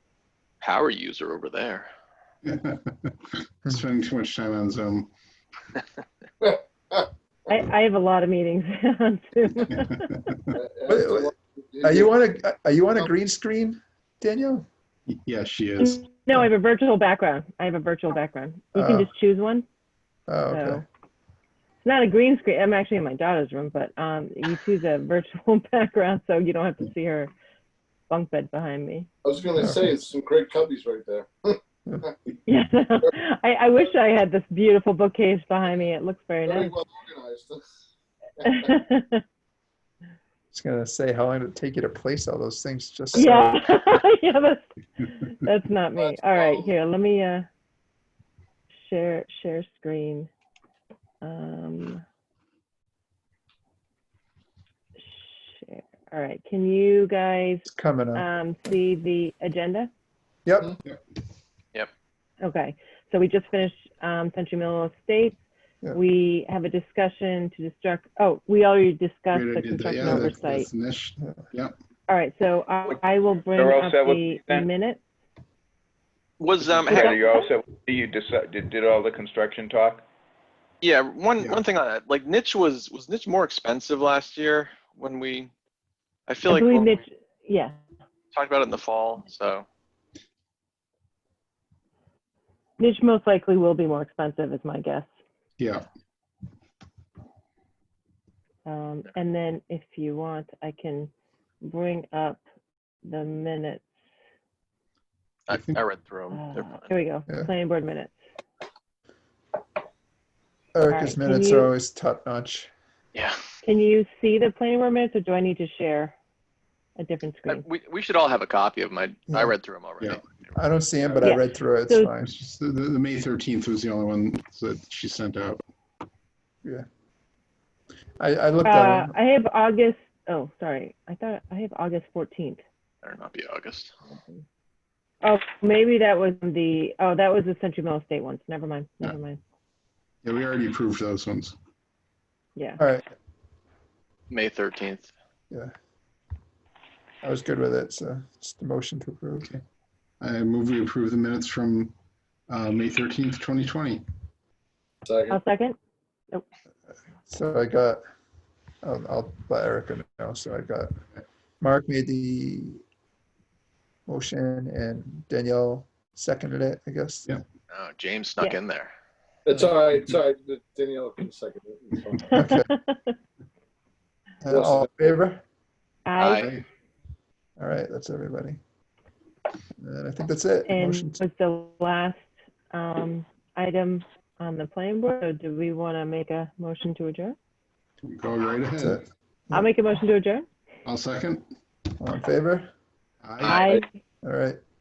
power user over there. Spending too much time on Zoom. I, I have a lot of meetings on Zoom. Are you on a, are you on a green screen, Danielle? Yes, she is. No, I have a virtual background. I have a virtual background. You Oh. can just choose one. Oh, So okay. it's not a green screen. I'm actually in my daughter's room, but um, you choose a virtual background so you don't have to see her bunk bed behind me. I was gonna say, it's some great cubbies right there. Yeah, I, I wish I had this beautiful bookcase behind me. It looks very Very nice. well organized. yeah, Just gonna say, how long did it take you to place all those things? Just so- yeah, that's that's not me. All right, here, let me uh, share share screen. Um, share. All right, can you guys it's coming up. um, see the agenda? Yep. Okay, so we just finished um, Century Mill Estates. Yeah. We have a discussion to destruct, oh, we already discussed Great the idea. that- construction yeah, that's- oversight. that's niche. All right, so I I will bring They're all up set with the consent? minutes. Was um Are hey, you also, you deci- did, did all the construction talk? yeah one Yeah. one thing on that like niche was was niche more expensive last year when we I feel I like believe when we Mitch, yeah, talked about it in the fall so Mitch most likely will be more expensive is my guess. Yeah, Um, And then if you want, I can bring up the minutes. I, I think- I read through them. They're Uh, fine. Here we go, Yeah. planning board minutes. Alright, Erica's Uh, can minutes you- are always top notch. Yeah. Can you see the planning board minutes or do I need to share a different I- screen? we, we should all have a copy of my Yeah. I read through them already. Yeah. I don't see him, but I Yeah. read through it. It's So- fine. it's just the, the the May 13th was the only one that she sent out. I, I looked at Uh, him. I have August, oh, sorry, I thought I have August 14th. Better not be August. Oh, maybe that was the, oh, that was the Century Mill Estate ones. Never mind, never mind. Yeah, we already approved those ones. Yeah. All right, May 13th. I was good with it. So just a motion to approve. Okay. I move we approve the minutes from uh, May 13th, 2020. Second. I'll second. So I got, I'll, I'll let Erica know. So I got, Mark made the motion and Danielle seconded it, I guess. Yeah. Oh, James snuck Yeah. in there. It's all right, it's all right. Danielle can second it. It's fine. Okay. Uh, All in favor? Aye. Aye. All right, that's everybody. And I think that's it. And Motion was the last um, item on the planning board, or do we want to make a motion to adjourn? Go right to, ahead. I'll make a motion to adjourn. I'll second. all in favor? Aye. Aye. Aye. All right,